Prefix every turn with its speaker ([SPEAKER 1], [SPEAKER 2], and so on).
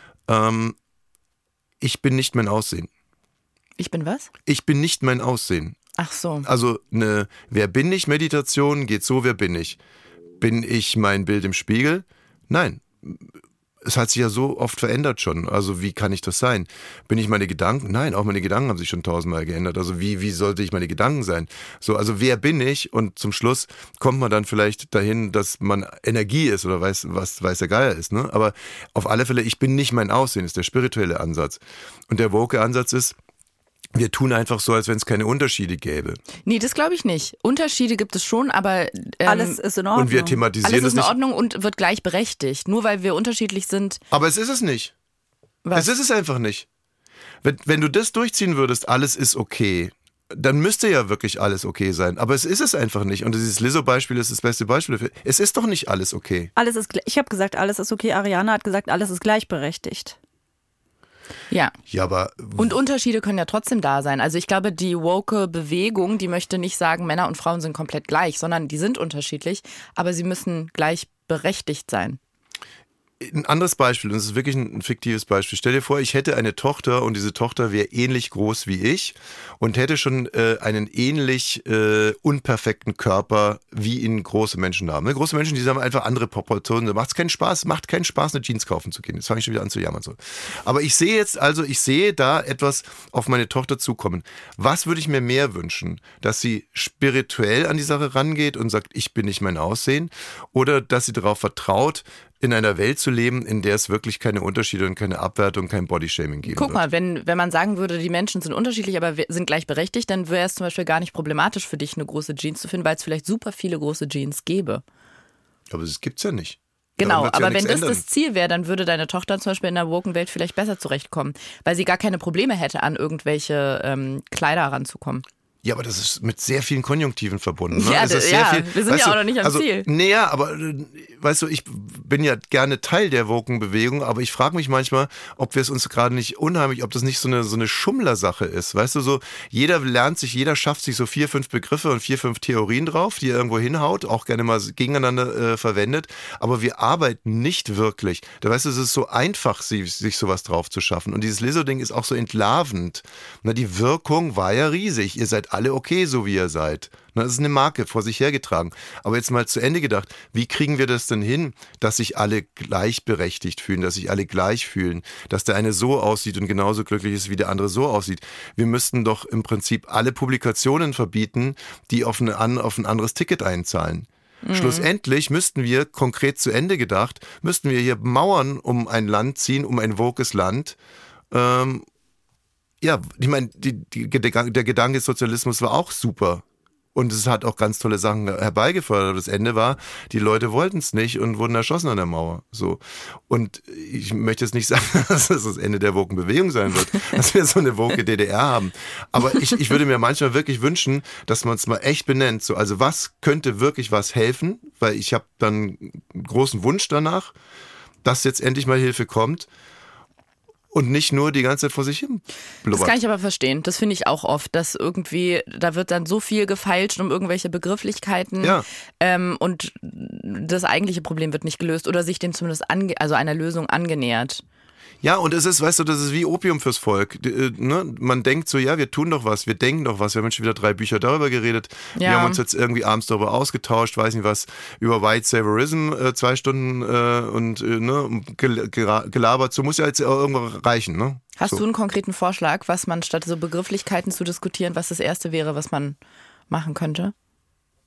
[SPEAKER 1] ähm, ich bin nicht mein Aussehen.
[SPEAKER 2] Ich bin was?
[SPEAKER 1] Ich bin nicht mein Aussehen.
[SPEAKER 2] Ach so.
[SPEAKER 1] Also eine Wer bin ich Meditation geht so, wer bin ich? Bin ich mein Bild im Spiegel? Nein. Es hat sich ja so oft verändert schon. Also wie kann ich das sein? Bin ich meine Gedanken? Nein, auch meine Gedanken haben sich schon tausendmal geändert. Also wie, wie sollte ich meine Gedanken sein? So, also wer bin ich? Und zum Schluss kommt man dann vielleicht dahin, dass man Energie ist oder weiß, was weiß der Geier ist. Ne? Aber auf alle Fälle, ich bin nicht mein Aussehen, ist der spirituelle Ansatz. Und der woke Ansatz ist, wir tun einfach so, als wenn es keine Unterschiede gäbe.
[SPEAKER 2] Nee, das glaube ich nicht. Unterschiede gibt es schon, aber ähm,
[SPEAKER 3] Alles ist in Ordnung.
[SPEAKER 1] Und wir
[SPEAKER 2] alles
[SPEAKER 1] thematisieren
[SPEAKER 2] ist
[SPEAKER 1] das
[SPEAKER 2] in
[SPEAKER 1] nicht.
[SPEAKER 2] Ordnung und wird gleichberechtigt. Nur weil wir unterschiedlich sind.
[SPEAKER 1] Aber es ist es nicht.
[SPEAKER 2] Was?
[SPEAKER 1] Es ist es einfach nicht. Wenn, wenn du das durchziehen würdest, alles ist okay, dann müsste ja wirklich alles okay sein. Aber es ist es einfach nicht. Und dieses Lizzo-Beispiel ist das beste Beispiel dafür. Es ist doch nicht alles okay.
[SPEAKER 3] Alles ist, gl- ich habe gesagt, alles ist okay. Ariana hat gesagt, alles ist gleichberechtigt.
[SPEAKER 2] Ja.
[SPEAKER 1] Ja, aber
[SPEAKER 2] Und Unterschiede können ja trotzdem da sein. Also ich glaube, die woke Bewegung, die möchte nicht sagen, Männer und Frauen sind komplett gleich, sondern die sind unterschiedlich, aber sie müssen gleichberechtigt sein.
[SPEAKER 1] ein anderes Beispiel, und es ist wirklich ein fiktives Beispiel. Stell dir vor, ich hätte eine Tochter und diese Tochter wäre ähnlich groß wie ich und hätte schon äh, einen ähnlich äh, unperfekten Körper, wie ihn große Menschen haben. Ne? Große Menschen, die haben einfach andere Proportionen. Da macht es keinen Spaß, macht keinen Spaß, eine Jeans kaufen zu gehen. Jetzt fange ich schon wieder an zu jammern. So. Aber ich sehe jetzt, also ich sehe da etwas auf meine Tochter zukommen. Was würde ich mir mehr wünschen? Dass sie spirituell an die Sache rangeht und sagt, ich bin nicht mein Aussehen? Oder dass sie darauf vertraut, in einer Welt zu leben, in der es wirklich keine Unterschiede und keine Abwertung, kein Bodyshaming gibt.
[SPEAKER 2] Guck mal, wenn, wenn man sagen würde, die Menschen sind unterschiedlich, aber wir- sind gleichberechtigt, dann wäre es zum Beispiel gar nicht problematisch für dich, eine große Jeans zu finden, weil es vielleicht super viele große Jeans gäbe.
[SPEAKER 1] Aber das gibt's ja nicht. Daran
[SPEAKER 2] Genau,
[SPEAKER 1] wird's ja
[SPEAKER 2] aber wenn
[SPEAKER 1] nichts
[SPEAKER 2] das
[SPEAKER 1] ändern.
[SPEAKER 2] das Ziel wäre, dann würde deine Tochter zum Beispiel in der woken Welt vielleicht besser zurechtkommen, weil sie gar keine Probleme hätte, an irgendwelche ähm, Kleider ranzukommen.
[SPEAKER 1] Ja, aber das ist mit sehr vielen Konjunktiven verbunden. Ne?
[SPEAKER 2] Ja,
[SPEAKER 1] Es ist
[SPEAKER 2] d-
[SPEAKER 1] sehr
[SPEAKER 2] ja,
[SPEAKER 1] viel,
[SPEAKER 2] wir sind
[SPEAKER 1] weißt
[SPEAKER 2] ja auch
[SPEAKER 1] du,
[SPEAKER 2] noch nicht am
[SPEAKER 1] also,
[SPEAKER 2] Ziel.
[SPEAKER 1] Naja, aber äh, weißt du, ich bin ja gerne Teil der Woken-Bewegung, aber ich frage mich manchmal, ob wir es uns gerade nicht unheimlich, ob das nicht so eine, so eine Schummlersache ist. Weißt du, so jeder lernt sich, jeder schafft sich so vier, fünf Begriffe und vier, fünf Theorien drauf, die er irgendwo hinhaut, auch gerne mal gegeneinander äh, verwendet, aber wir arbeiten nicht wirklich. Da weißt du, es ist so einfach, sie, sich sowas drauf zu schaffen. Und dieses Lizzo-Ding ist auch so entlarvend. Na, die Wirkung war ja riesig. Ihr seid alle okay, so wie ihr seid. Na, das ist eine Marke vor sich hergetragen. Aber jetzt mal zu Ende gedacht, wie kriegen wir das denn hin, dass sich alle gleichberechtigt fühlen, dass sich alle gleich fühlen, dass der eine so aussieht und genauso glücklich ist, wie der andere so aussieht? Wir müssten doch im Prinzip alle Publikationen verbieten, die auf, eine, an- auf ein anderes Ticket einzahlen. Schlussendlich müssten wir, konkret zu Ende gedacht, müssten wir hier Mauern um ein Land ziehen, um ein wokes Land. Ähm, ja, ich meine, die, die, der Gedanke der Gedanke des Sozialismus war auch super. Und es hat auch ganz tolle Sachen herbeigefördert. Aber das Ende war, die Leute wollten es nicht und wurden erschossen an der Mauer. So. Und ich möchte jetzt nicht sagen, dass das das Ende der woken Bewegung sein wird, dass wir so eine woke DDR haben. Aber ich, ich würde mir manchmal wirklich wünschen, dass man es mal echt benennt. So, also was könnte wirklich was helfen? Weil ich habe dann einen großen Wunsch danach, dass jetzt endlich mal Hilfe kommt und nicht nur die ganze Zeit vor sich hin blubbert.
[SPEAKER 2] Das kann ich aber verstehen. Das finde ich auch oft, dass irgendwie, da wird dann so viel gefeilscht um irgendwelche Begrifflichkeiten
[SPEAKER 1] Ja.
[SPEAKER 2] ähm, und das eigentliche Problem wird nicht gelöst oder sich dem zumindest ange also einer Lösung angenähert.
[SPEAKER 1] Ja, und es ist, weißt du, das ist wie Opium fürs Volk. D- äh, Ne? Man denkt so, ja, wir tun doch was, wir denken doch was. Wir haben jetzt schon wieder drei Bücher darüber geredet. Wir
[SPEAKER 2] Ja.
[SPEAKER 1] haben uns jetzt irgendwie abends darüber ausgetauscht, weiß nicht was, über White Saviorism, äh, zwei Stunden äh, und äh, ne, gel- gera- gelabert. So muss ja jetzt auch irgendwo reichen, ne?
[SPEAKER 2] Hast
[SPEAKER 1] so.
[SPEAKER 2] du einen konkreten Vorschlag, was man statt so Begrifflichkeiten zu diskutieren, was das Erste wäre, was man machen könnte?